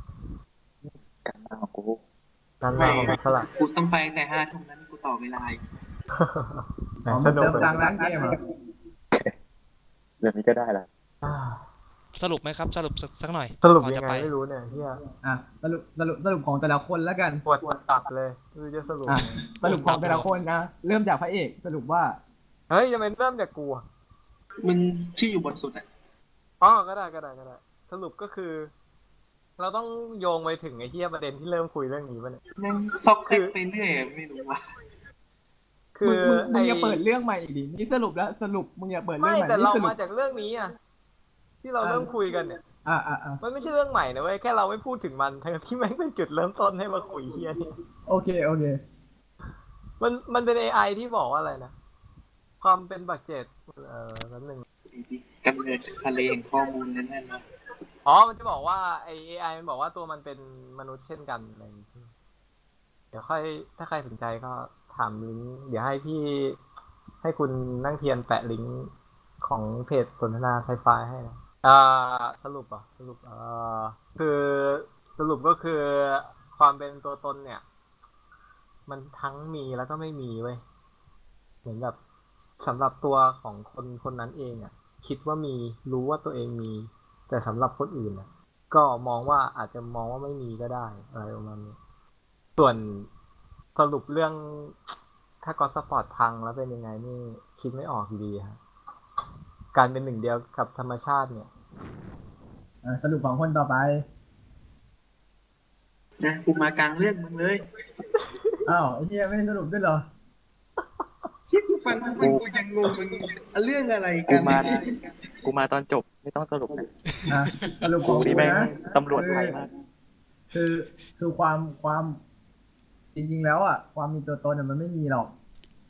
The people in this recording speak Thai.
การบ้านของกู นั่นเราของสลับ กูต้องไปตั้งแต่ห้าทุ่มนั้นกูต่อเวลาอีก แหม อ๋อ ส มัน นุก เติม เลย ตังค์ร้านเกมเหรอ เรื่องนี้ก็ได้ละ อ่า สรุปไหมครับ สรุปสักสักหน่อย สรุป ก่อน ยั จะ งไง ไป ไม่รู้เนี่ยเฮีย อ่ะสรุปสรุปสรุปของแต่ละคนแล้วกัน ปวดปวดตับเลยไม่รู้จะสรุป อ่ะ ไง สรุปของแต่ละคนนะ เริ่มจากพระเอก สรุปว่า เฮ้ยจะเป็นเริ่มจากกูอะ มึงที่อยู่บนสุดอะ อ๋อก็ได้ก็ได้ก็ได้ สรุปก็คือ เราต้องโยงไปถึงไอ้เฮียประเด็นที่เริ่มคุยเรื่องนี้ป่ะเนี่ย แม่งซอกแซกไปเรื่อยอะไม่รู้ว่า คื มึ อง มึงมึ ไอ้ งอย่าเปิดเรื่องใหม่อีกดิ นี่สรุปแล้วสรุปมึงอย่าเปิดเรื่องใหไม่ม่ แต่ นี่ เรา สรุ มา ป จากเรื่องนี้อ่ะที่เรา อ่า เริ่มคุยกันเนี่ย อ่ะอ่ะอ่ะ มันไม่ใช่เรื่องใหม่นะเว้ยแค่เราไม่พูดถึงมันทั้งที่แม่งเป็นจุดเริ่มต้นให้มาคุยเฮียนี่ โอเคโอเค มันมันเป็น AI ที่บอกว่าอะไรนะ ความเป็นบักเจ็ตเออแป๊บนึง กำเนิดทะเลแห่งข้อมูลนั่นแน่นอน อ๋อมันจะบอกว่าไอ AI มันบอกว่าตัวมันเป็นมนุษย์เช่นกันอะไรอย่างงี้ เดี๋ยวค่อยถ้าใครสนใจก็ถามลิงก์เดี๋ยวให้พี่ให้คุณนั่งเทียนแปะลิงก์ของเพจสนทนาไซไฟให้นะอ่าสรุปเหรอ่ะสรุปเอ่อคือสรุปก็คือความเป็นตัวตนเนี่ย มันทั้งมีแล้วก็ไม่มีเว้ยเหมือนแบบสำหรับตัวของคนคนนั้นเองอ่ะ คิดว่ามีรู้ว่าตัวเองมี แต่สำหรับคนอื่นอ่ะ ก็มองว่าอาจจะมองว่าไม่มีก็ได้อะไรประมาณนี้ ส่วนสรุปเรื่อง ถ้าก็สปอร์ตพังแล้วเป็นยังไงนี่คิดไม่ออกอยู่ดีฮะการเป็นหนึ่งเดียวกับธรรมชาติเนี่ย อ่ะสรุปของคนต่อไป นะกูมากลางเรื่องมึงเลย อ้าวไอ้เหี้ยไม่ให้สรุปด้วยเหรอ ที่กูฟังมึงกูยังงงมึงเรื่องอะไรกัน กูมา กูมาตอนจบไม่ต้องสรุปนะ อ่ะสรุปข กู อง นี่ กู แม่ง นะ ตำรวจไทยมาก คือคือความความจริงๆแล้วอ่ะ ความมีตัวตนอะมันไม่มีหรอก